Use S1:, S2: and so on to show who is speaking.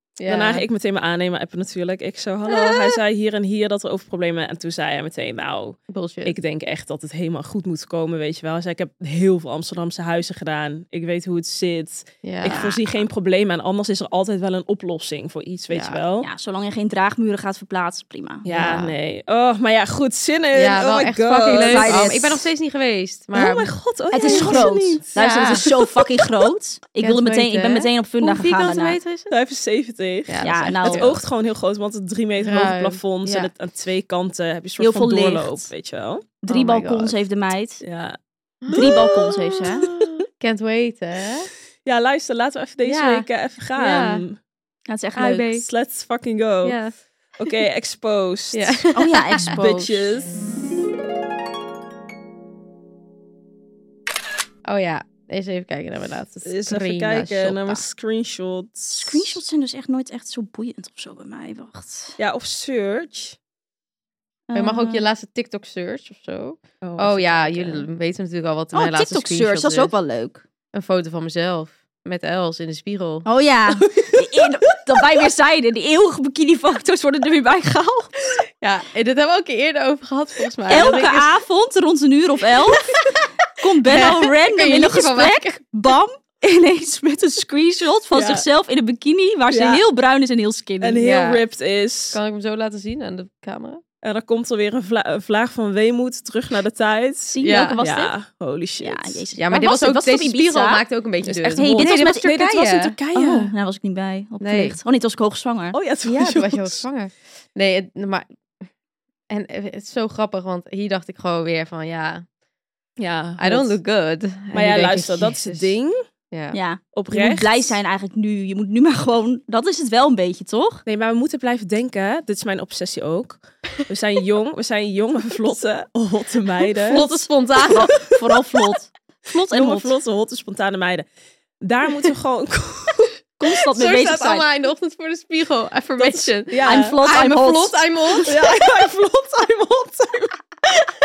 S1: Ja.
S2: Daarna ging ik meteen mijn aannemer appen natuurlijk. Ik zo, hallo. Hij zei hier en hier dat er over problemen. En toen zei hij meteen, nou,
S1: Bullshit.
S2: ik denk echt dat het helemaal goed moet komen, weet je wel. Hij zei, ik heb heel veel Amsterdamse huizen gedaan. Ik weet hoe het zit.
S1: ja.
S2: Ik voorzie geen problemen. En anders is er altijd wel een oplossing voor iets, weet je
S1: Ja.
S2: wel.
S3: Ja, zolang je geen draagmuren gaat verplaatsen, prima.
S2: Ja,
S1: Ja.
S2: nee. Oh, maar ja, goed zin in.
S1: ja, wel
S2: oh my
S1: echt
S2: god.
S1: fucking leuk.
S3: Excited.
S1: Oh, ik ben nog steeds niet geweest. Maar
S2: oh mijn god, oh
S3: het
S2: ja,
S3: is
S2: je was er
S3: groot.
S1: Nou,
S2: niet.
S3: Luister, het is zo fucking groot. Ik, wilde meteen, ik ben
S1: hè?
S3: meteen op Funda
S1: hoe
S3: gegaan
S1: vierkante
S3: daarna.
S1: meter is het?
S2: 75.
S1: Ja,
S3: Ja,
S1: dat is
S3: nou-
S1: echt
S2: Het
S1: veel.
S2: oogt gewoon heel groot, want het drie meter hoge
S1: Ruim,
S2: plafonds en
S1: ja.
S2: het, aan twee kanten heb je een soort
S3: Heel
S2: van
S3: veel licht.
S2: doorloop, weet je wel.
S3: Drie
S1: Oh my
S3: balkons
S1: God.
S3: heeft de meid.
S2: Ja.
S1: Oh.
S3: Drie balkons heeft ze, hè?
S1: Can't wait, hè?
S2: ja, luister, laten we even deze
S1: Ja.
S2: week eh, even gaan.
S3: Dat is echt
S1: AIB.
S3: leuk.
S2: Let's- Let's fucking go.
S1: Ja.
S2: Oké, exposed.
S1: Oh. Ja.
S3: Oh ja, exposed.
S2: Bitches.
S1: Oh ja. Eens even kijken naar mijn laatste
S2: Eens even
S1: screen,
S2: kijken naar mijn
S1: Shotta.
S2: screenshots.
S3: Screenshots zijn dus echt nooit echt zo boeiend of zo bij mij. Wacht.
S2: Ja, of search.
S1: Je mag ook
S3: Eh,
S1: je laatste TikTok search of zo.
S2: even
S1: Oh ja,
S2: kijken.
S1: jullie weten natuurlijk al wat
S3: Oh,
S1: mijn laatste
S3: TikTok search,
S1: screenshot
S3: dat is ook wel leuk.
S1: Een foto van mezelf met Els in de spiegel.
S3: Oh ja, In- dat wij weer zeiden, die eeuwige bikini-foto's worden er weer bij gehaald.
S1: Ja, en dit hebben we ook een keer eerder over gehad volgens mij. Dat ik
S3: Elke
S1: dus-
S3: avond, rond een uur of elf, komt Benno
S1: Kun
S3: random
S1: je
S3: in een
S1: liedje van
S3: gesprek,
S1: maken?
S3: bam, ineens met een screenshot van
S2: Ja.
S3: zichzelf in een bikini, waar ze
S2: Ja.
S3: heel bruin is en heel skinny.
S2: En heel
S1: Ja.
S2: ripped is.
S1: Kan ik hem zo laten zien aan de camera?
S2: En dan komt er weer een, vla- een vlaag van weemoed terug naar de tijd.
S3: Zie je,
S1: Ja.
S3: welke was dit?
S2: ja, holy shit.
S3: Ja, jezus.
S1: Ja, maar dit was, ook, deze
S3: op
S1: spiegel
S3: Ibiza?
S1: maakte ook een beetje
S2: Dit
S1: dun.
S2: is echt
S3: Hey, dit
S2: Nee,
S3: was
S2: dit
S3: met
S2: was- nee, dit was in Turkije.
S3: Oh, daar was ik niet bij. Opgelicht. Oh nee, toen was ik hoogzwanger.
S2: Oh ja, toen
S1: Ja,
S2: was
S1: toen was je
S2: je
S1: wel zwanger. Nee, het- nou, maar... En eh, het is zo grappig, want hier dacht ik gewoon weer van, ja,
S2: Ja,
S1: I don't
S2: hot.
S1: look good. En nu
S2: Maar
S1: denk
S2: ja,
S1: ik,
S2: luister, dat is het
S1: jezus.
S2: ding.
S1: Ja.
S3: Ja, je
S2: Oprecht.
S3: moet blij zijn eigenlijk nu. Je moet nu maar gewoon... Dat is het wel een beetje, toch?
S2: Nee, maar we moeten blijven denken. Dit is mijn obsessie ook. We zijn jong, we zijn jonge, vlotte, hotte meiden.
S1: Vlotte spontaan.
S3: Vooral vlot. Vlot en
S2: jonge,
S3: hot.
S2: vlotte, hotte, spontane meiden. Daar moeten we gewoon
S3: Constant mee
S1: Zo
S3: bezig
S1: staat
S3: zijn.
S1: allemaal in de ochtend voor de spiegel. Affirmation.
S2: Ja,
S3: I'm vlot, I'm,
S1: I'm a
S3: hot.
S1: vlot, I'm hot.
S2: Ja, I'm vlot, I'm hot.